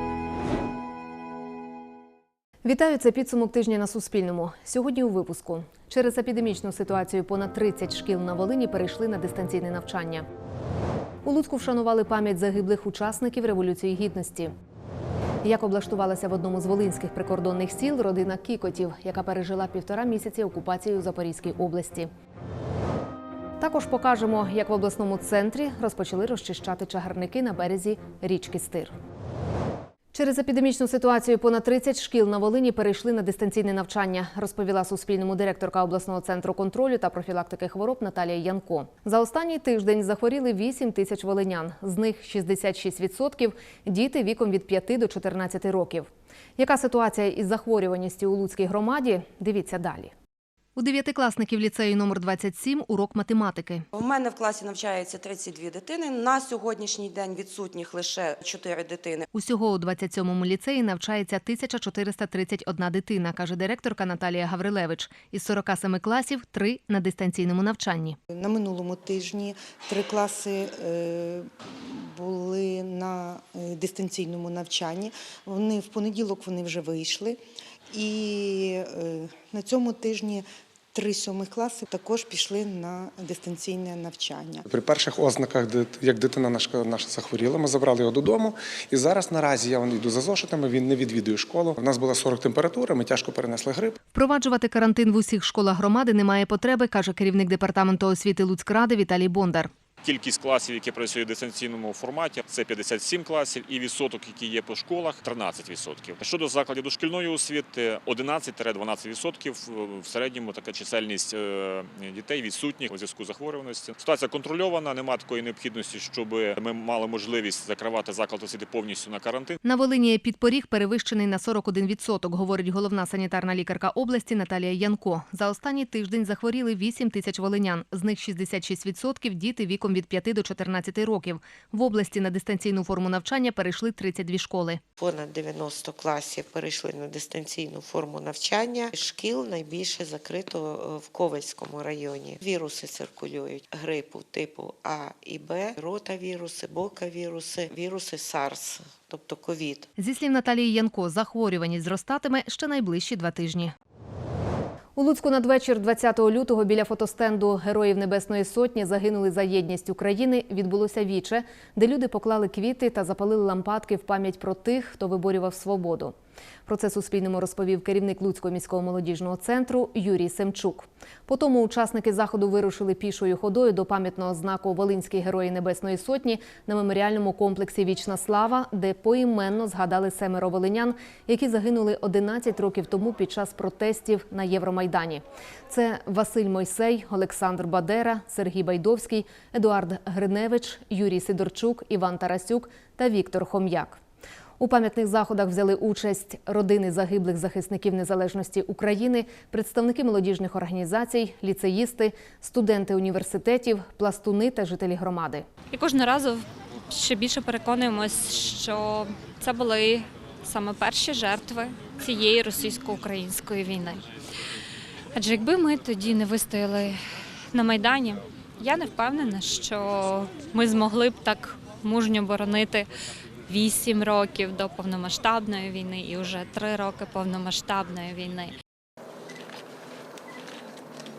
Вітаю, це підсумок тижня на Суспільному. Сьогодні у випуску. Через епідемічну ситуацію понад 30 шкіл на Волині перейшли на дистанційне навчання. У Луцьку вшанували пам'ять загиблих учасників Революції Гідності. Як облаштувалася в одному з волинських прикордонних сіл родина Кікотів, яка пережила півтора місяці окупації у Запорізькій області. Також покажемо, як в обласному центрі розпочали розчищати чагарники на березі річки Стир. Через епідемічну ситуацію понад 30 шкіл на Волині перейшли на дистанційне навчання, розповіла Суспільному директорка обласного центру контролю та профілактики хвороб Наталія Янко. За останній тиждень захворіли 8 тисяч волинян. З них 66% – діти віком від 5 до 14 років. Яка ситуація із захворюваністю у Луцькій громаді? Дивіться далі. У дев'ятикласників ліцею номер 27 урок математики. У мене в класі навчається 32 дитини. На сьогоднішній день відсутніх лише 4 дитини. Усього у 27-му ліцеї навчається 1431 дитина, каже директорка Наталія Гаврилевич. Із 47 класів – три на дистанційному навчанні. На минулому тижні три класи е, були на е, дистанційному навчанні. Вони в понеділок вони вже вийшли. І е, на цьому тижні три сьомих класи також пішли на дистанційне навчання. При перших ознаках, як дитина наша, наша захворіла, ми забрали його додому. І зараз наразі я йду за зошитами, він не відвідує школу. У нас була 40 температура, ми тяжко перенесли грип. Впроваджувати карантин в усіх школах громади немає потреби, каже керівник департаменту освіти Луцькради Віталій Бондар. Кількість класів, які працюють в дистанційному форматі, це 57 класів, і відсоток, який є по школах, 13 відсотків. Щодо закладів дошкільної освіти, 11-12 відсотків в середньому така чисельність е, дітей відсутніх у зв'язку з захворюваністю. Ситуація контрольована, немає такої необхідності, щоб ми мали можливість закривати заклад освіти повністю на карантин. На Волині підпоріг перевищений на 41%, говорить головна санітарна лікарка області Наталія Янко. За останній тиждень захворіли 8 тисяч волинян. З них 66% – діти віком від 5 до 14 років. В області на дистанційну форму навчання перейшли 32 школи. Понад 90 класів перейшли на дистанційну форму навчання. Шкіл найбільше закрито е, в Ковальському районі. Віруси циркулюють грипу типу А і Б, ротавіруси, бокавіруси, віруси SARS, тобто ковід. Зі слів Наталії Янко, захворюваність зростатиме ще найближчі два тижні. У Луцьку надвечір 20 лютого біля фотостенду Героїв Небесної Сотні загинули за єдність України. Відбулося віче, де люди поклали квіти та запалили лампадки в пам'ять про тих, хто виборював свободу. Про це Суспільному розповів керівник Луцького міського молодіжного центру Юрій Семчук. Потім учасники заходу вирушили пішою ходою до пам'ятного знаку Волинські Герої Небесної Сотні на меморіальному комплексі Вічна слава, де поіменно згадали семеро волинян, які загинули 11 років тому під час протестів на Євромайдані. Це Василь Мойсей, Олександр Бадера, Сергій Байдовський, Едуард Гриневич, Юрій Сидорчук, Іван Тарасюк та Віктор Хом'як. У пам'ятних заходах взяли участь родини загиблих захисників незалежності України, представники молодіжних організацій, ліцеїсти, студенти університетів, пластуни та жителі громади. І кожного разу ще більше переконуємось, що це були саме перші жертви цієї російсько-української війни. Адже якби ми тоді не вистояли на Майдані, я не впевнена, що ми змогли б так мужньо боронити вісім років до повномасштабної війни і вже три роки повномасштабної війни.